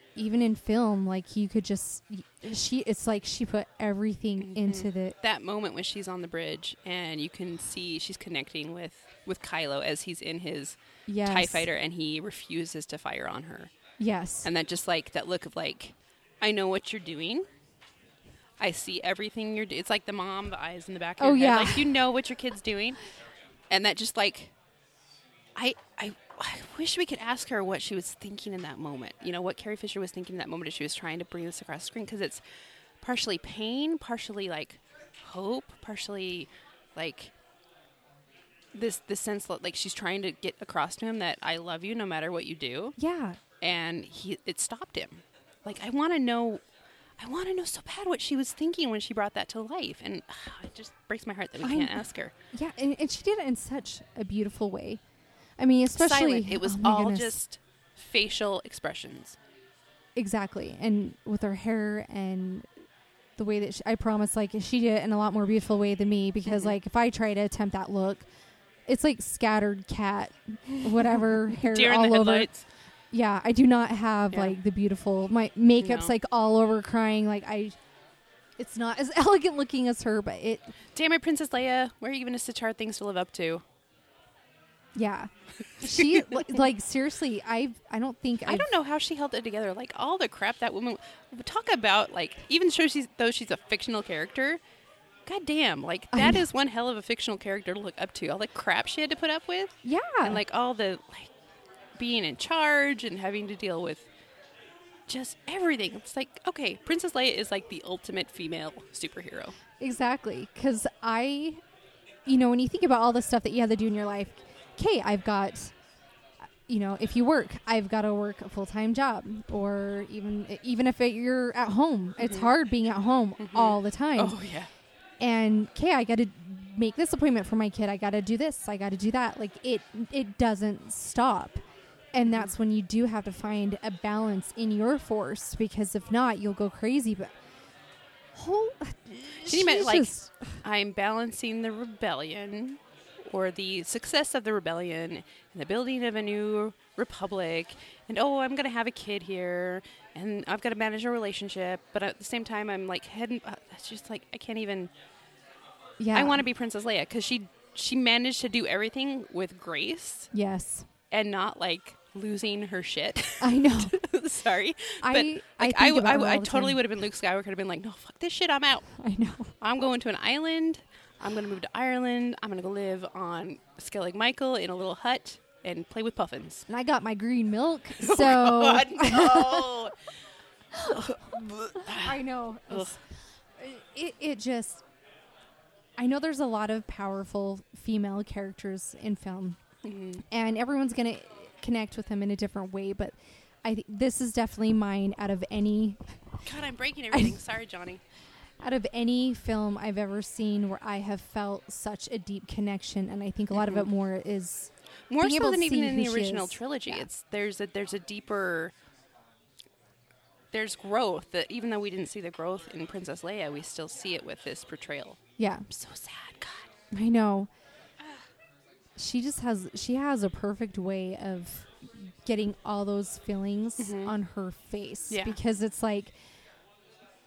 even in film, like you could just she it's like she put everything Mm-hmm. into the That moment when she's on the bridge and you can see she's connecting with with Kylo as he's in his Yes. Tie Fighter and he refuses to fire on her. Yes. and that just like that look of like i know what you're doing i see everything you're doing it's like the mom the eyes in the back of your Oh, head yeah. like you know what your kid's doing and that just like I, I i wish we could ask her what she was thinking in that moment you know what carrie fisher was thinking in that moment as she was trying to bring this across the screen because it's partially pain partially like hope partially like this this sense that, like she's trying to get across to him that i love you no matter what you do yeah. and he it stopped him. Like I want to know, I want to know so bad what she was thinking when she brought that to life, and ah, it just breaks my heart that we I'm- can't ask her. Yeah. And, and she did it in such a beautiful way. I mean, especially Silent. It was oh my all goodness. just facial expressions. Exactly. And with her hair and the way that she, I promise, like, she did it in a lot more beautiful way than me Mm-hmm. because, like, if I try to attempt that look, it's like scattered cat, whatever hair Deer in all the over. headlights. Yeah, I do not have Yeah. like the beautiful. My makeup's No. like all over crying. Like I, it's not as elegant looking as her, but it. Damn it, Princess Leia! Where are you giving us such hard things to live up to? Yeah, she li- like seriously. I I don't think I I've- don't know how she held it together. Like all the crap that woman talk about. Like even though she's though she's a fictional character, god damn! Like I that know. is one hell of a fictional character to look up to. All the crap she had to put up with. Yeah, and like all the like being in charge and having to deal with just everything. It's like okay, Princess Leia is like the ultimate female superhero. Exactly. Because I, you know, when you think about all the stuff that you have to do in your life, okay, I've got, you know, if you work, I've got to work a full time job, or even even if it, you're at home, it's Mm-hmm. hard being at home all the time. yeah, And okay, I got to make this appointment for my kid. I got to do this. I got to do that. Like it, it doesn't stop. And that's when you do have to find a balance in your force because if not, you'll go crazy. But whole, she meant she's like just- I'm balancing the rebellion or the success of the rebellion and the building of a new republic and oh i'm going to have a kid here and i've got to manage a relationship but at the same time i'm like heading uh, it's just like i can't even Yeah. i want to be princess leia because she she managed to do everything with grace Yes. and not like losing her shit. I know. Sorry, I- but I like, think I, about I, her all I the totally time. would have been Luke Skywalker. Have been like, no, fuck this shit. I'm out. I know. I'm going to an island. I'm going to move to Ireland. I'm going to go live on Skellig Michael in a little hut and play with puffins. And I got my green milk. So Oh God, no. I know. It, it just. I know there's a lot of powerful female characters in film, Mm-hmm. and everyone's going to connect with them in a different way, but. I th- this is definitely mine out of any God, I'm breaking everything. Sorry, Johnny. out of any film I've ever seen where I have felt such a deep connection, and I think a lot of it more is Mm-hmm. More being so able to than even see in who the she original is. trilogy. Yeah. It's there's a there's a deeper there's growth that even though we didn't see the growth in Princess Leia, we still see it with this portrayal. yeah so sad. God. I know. She just has she has a perfect way of getting all those feelings on her face Mm-hmm. Yeah. because it's like